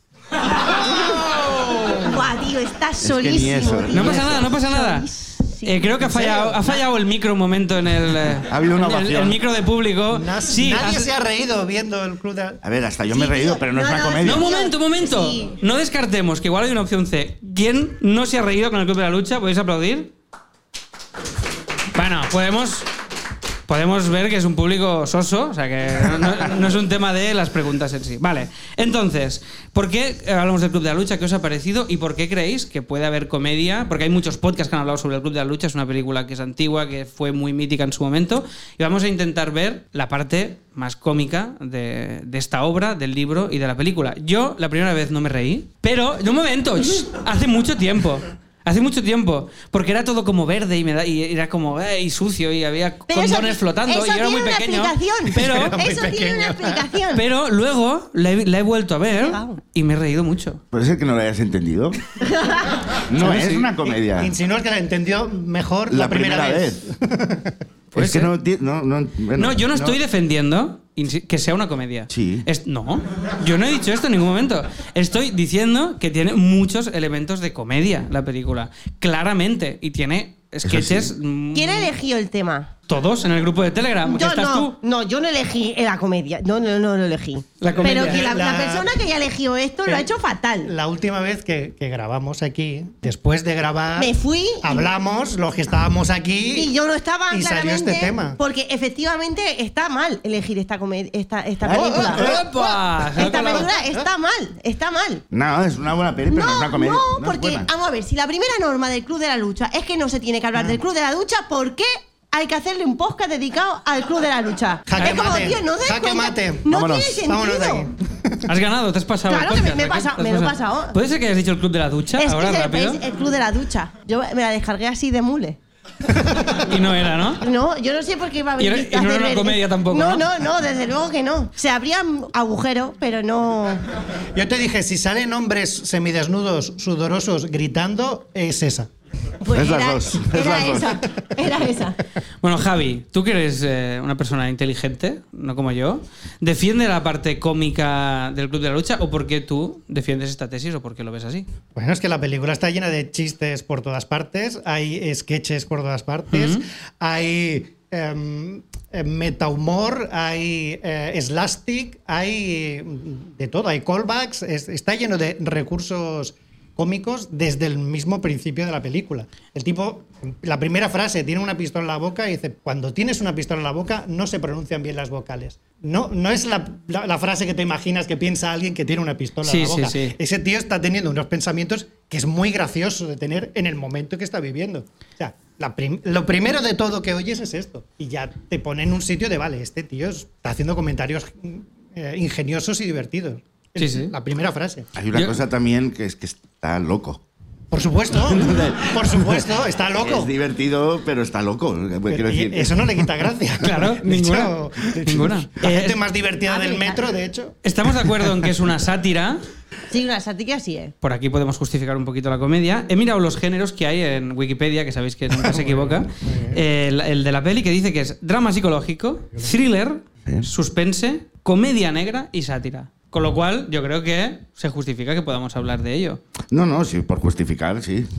Buah, tío, está que ni solísimo. eso. tío. No pasa nada, no pasa nada. Solísimo. Eh, creo que ha fallado, ha fallado el micro un momento en el. eh, Ha habido una en el, ovación. el micro de público. Na- sí, nadie has- se ha reído viendo el club de... A ver, hasta yo me he Sí, reído, tío. pero no, es No, una no, comedia. No, un momento, un momento. Sí. No descartemos, que igual hay una opción C. ¿Quién no se ha reído con el Club de la Lucha? ¿Podéis aplaudir? Bueno, podemos. Podemos ver que es un público soso, o sea que no, no- no es un tema de las preguntas en sí. Vale, entonces, ¿por qué eh, hablamos del Club de la Lucha? ¿Qué os ha parecido? ¿Y por qué creéis que puede haber comedia? Porque hay muchos podcasts que han hablado sobre el Club de la Lucha, es una película que es antigua, que fue muy mítica en su momento, y vamos a intentar ver la parte más cómica de, de esta obra, del libro y de la película. Yo la primera vez no me reí, pero de un momento, ¡sh! hace mucho tiempo. Hace mucho tiempo, porque era todo como verde y, me da- y era como eh, y sucio y había Pero eso condones ti- flotando eso y yo era tiene muy una pequeño. explicación. Pero, muy eso tiene una pequeño. explicación. pero luego la he, la he vuelto a ver Pegao. y me he reído mucho. Puede ser que no lo hayas entendido. No ¿Sabes? es Sí. una comedia. Insinuar que la entendió mejor la, La primera vez. Puede Es que ser. no, ti- no, no, bueno, no, yo no, estoy defendiendo insi- que sea una comedia. Sí. Es- no, yo no he dicho esto en ningún momento. Estoy diciendo que tiene muchos elementos de comedia la película, claramente, y tiene Eso sketches sí. mm, ¿Quién ha elegido el tema? todos en el grupo de Telegram. que Yo estás no, tú. no, yo no elegí la comedia. No, no, no lo elegí. La comedia. Pero que la, la La- persona que haya elegido esto lo ha hecho fatal. La última vez que, que grabamos aquí, después de grabar, Me fui y- hablamos los que estábamos aquí Y yo no estaba y salió claramente, este tema. Porque efectivamente está mal elegir esta, comedia, esta, esta Ah, película. oh. eh, ¡Opa! Ah, Se ha Esta colado. película está mal, está mal. No, es una buena peli, pero no, es una comedia. no, es porque, buena. vamos a ver, si la primera norma del Club de la Lucha es que no se tiene que Ah. hablar del Club de la Lucha, ¿por qué hay que hacerle un podcast dedicado al Club de la Lucha? Jaque es como, mate, tío, no des jaque cuenta- mate. No Vámonos, tiene sentido. Vámonos de aquí. Has ganado, te has pasado. el Claro que me- podcast, me he Raquel, pasado, te has me lo he pasado. ¿Puede ser que hayas dicho el club de la ducha Es, ahora es el- rápido? es el Club de la Ducha. Yo me la descargué así de mule. Y no era, ¿no? No, yo no sé por qué iba a Y venir. no- y no era una comedia tampoco, No, ¿no? no, no, desde luego que no. Se abrían agujeros, pero no. Yo te dije, si salen hombres semidesnudos, sudorosos, gritando, es esa. Pues Es las era, dos, es era las dos. esa. Era esa. Bueno, Javi, tú que eres eh, una persona inteligente, no como yo, ¿defiende la parte cómica del club de la lucha o por qué tú defiendes esta tesis o por qué lo ves así? Bueno, es que la película está llena de chistes por todas partes, hay sketches por todas partes, hay em, eh, metahumor, hay eh, slastic, hay mm, de todo, hay callbacks, es- está lleno de recursos cómicos desde el mismo principio de la película. El tipo, la primera frase, tiene una pistola en la boca y dice, cuando tienes una pistola en la boca no se pronuncian bien las vocales. No, no es la, la- la frase que te imaginas que piensa alguien que tiene una pistola en la Sí, sí, boca sí. ese tío está teniendo unos pensamientos que es muy gracioso de tener en el momento que está viviendo. O sea, la prim- lo primero de todo que oyes es esto. Y ya te pone en un sitio de, vale, este tío está haciendo comentarios eh, ingeniosos y divertidos. Sí, Es sí. La primera frase. Hay una Yo- cosa también que es que está loco. Por supuesto, por supuesto, está Es loco. divertido, pero está loco. Quiero Y decir, eso no le quita gracia. Claro, De ninguna, hecho- de hecho, ninguna. La Eh, gente más divertida a del ver, metro, de hecho. Estamos de acuerdo en que es una sátira, Sí, una sátira sí ¿eh? es. por aquí podemos justificar un poquito la comedia. He mirado los géneros que hay en Wikipedia, que sabéis que nunca se equivoca. Eh, El, el de la peli que dice que es drama psicológico, thriller, Sí. suspense, comedia negra y sátira. Con lo cual, yo creo que se justifica que podamos hablar de ello. No, no, sí, por justificar, sí.